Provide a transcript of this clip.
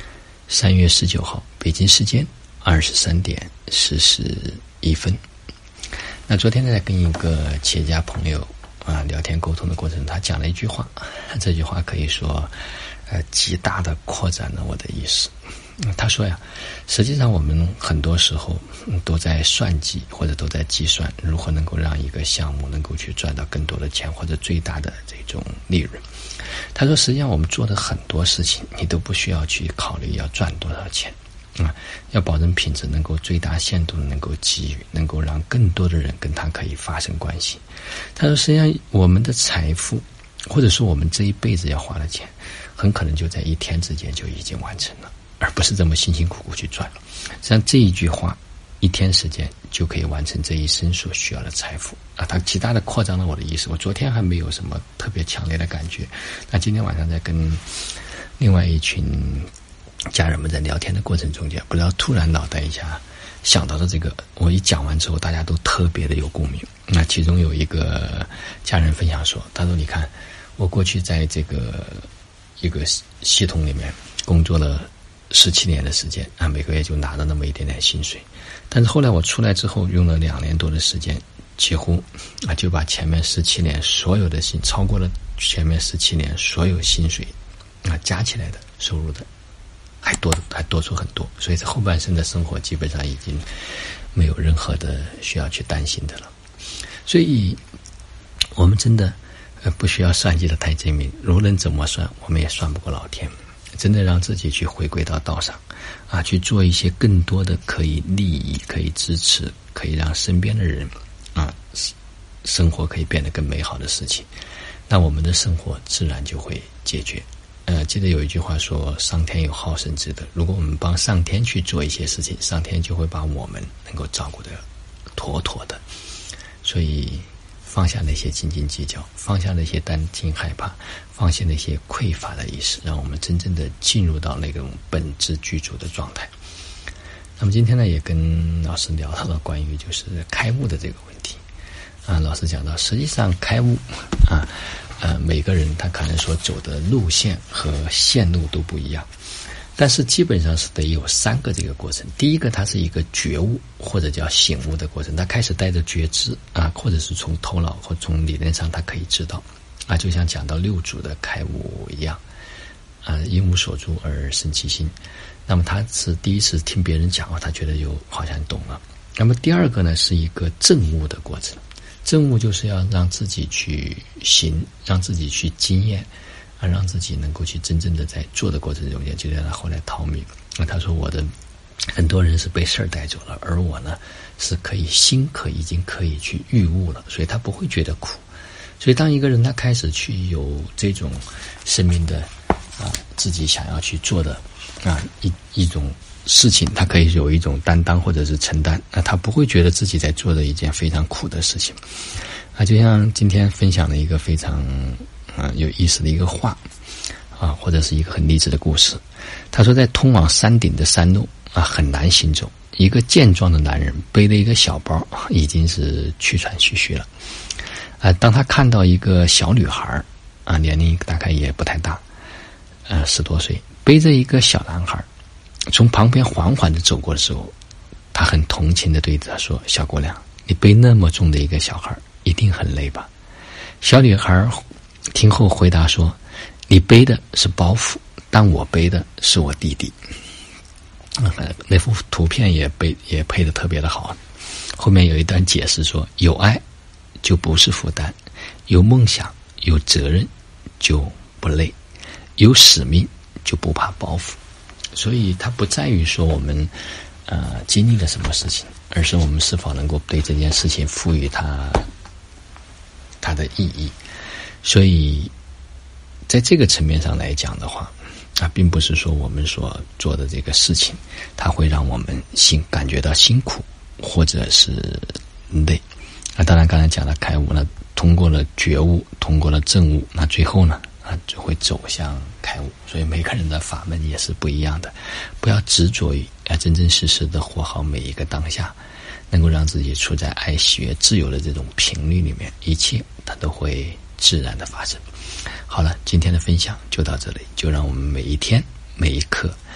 三月十九号，北京时间二十三点四十一分。那昨天呢，在跟一个企业家朋友啊聊天沟通的过程，他讲了一句话，这句话可以说呃极大的扩展了我的意识。他说呀，实际上我们很多时候都在算计或者都在计算如何能够让一个项目能够去赚到更多的钱或者最大的这种利润。他说，实际上我们做的很多事情，你都不需要去考虑要赚多少钱啊，要保证品质能够最大限度的能够给予，能够让更多的人跟他可以发生关系。他说，实际上我们的财富或者说我们这一辈子要花的钱，很可能就在一天之间就已经完成了。而不是这么辛辛苦苦去赚，像这一句话，一天时间就可以完成这一生所需要的财富啊！它极大的扩张了我的意识。我昨天还没有什么特别强烈的感觉，那今天晚上在跟另外一群家人们在聊天的过程中间，不知道突然脑袋一下想到了这个。我一讲完之后，大家都特别的有共鸣。那其中有一个家人分享说：“他说，你看，我过去在这个一个系统里面工作了。”十七年的时间啊，每个月就拿了那么一点点薪水，但是后来我出来之后，用了两年多的时间，几乎啊就把前面十七年所有的薪超过了前面十七年所有薪水啊加起来的收入的还多还多出很多，所以这后半生的生活基本上已经没有任何的需要去担心的了。所以，我们真的呃不需要算计的太精明，无论怎么算，我们也算不过老天。真的让自己去回归到道上，啊，去做一些更多的可以利益、可以支持、可以让身边的人啊生活可以变得更美好的事情，那我们的生活自然就会解决。呃，记得有一句话说：“上天有好生之德。”如果我们帮上天去做一些事情，上天就会把我们能够照顾的妥妥的。所以。放下那些斤斤计较，放下那些担惊害怕，放下那些匮乏的意识，让我们真正的进入到那种本质具足的状态。那么今天呢，也跟老师聊到了关于就是开悟的这个问题。啊，老师讲到，实际上开悟啊，呃，每个人他可能所走的路线和线路都不一样。但是基本上是得有三个这个过程。第一个，它是一个觉悟或者叫醒悟的过程，他开始带着觉知啊，或者是从头脑或从理论上他可以知道啊，就像讲到六祖的开悟一样啊，因无所住而生其心。那么他是第一次听别人讲话，他觉得就好像懂了。那么第二个呢，是一个证悟的过程，证悟就是要让自己去行，让自己去经验。啊，让自己能够去真正的在做的过程中间，就让他后来逃命。那他说：“我的很多人是被事儿带走了，而我呢，是可以心可已经可以去预悟了，所以他不会觉得苦。所以当一个人他开始去有这种生命的啊，自己想要去做的啊一一种事情，他可以有一种担当或者是承担，那他不会觉得自己在做的一件非常苦的事情。啊，就像今天分享的一个非常。”啊，有意思的一个话，啊，或者是一个很励志的故事。他说，在通往山顶的山路啊，很难行走。一个健壮的男人背着一个小包，已经是气喘吁吁了。啊，当他看到一个小女孩啊，年龄大概也不太大，呃，十多岁，背着一个小男孩从旁边缓缓的走过的时候，他很同情的对他说：“小姑娘，你背那么重的一个小孩，一定很累吧？”小女孩。听后回答说：“你背的是包袱，但我背的是我弟弟。”那幅图片也背也配的特别的好。后面有一段解释说：“有爱就不是负担，有梦想有责任就不累，有使命就不怕包袱。”所以它不在于说我们呃经历了什么事情，而是我们是否能够对这件事情赋予它它的意义。所以，在这个层面上来讲的话，啊，并不是说我们所做的这个事情，它会让我们辛感觉到辛苦或者是累。啊，当然刚才讲了开悟了，通过了觉悟，通过了证悟，那最后呢，啊，就会走向开悟。所以每个人的法门也是不一样的，不要执着于啊真真实实的活好每一个当下。能够让自己处在爱、喜悦、自由的这种频率里面，一切它都会自然的发生。好了，今天的分享就到这里，就让我们每一天、每一刻、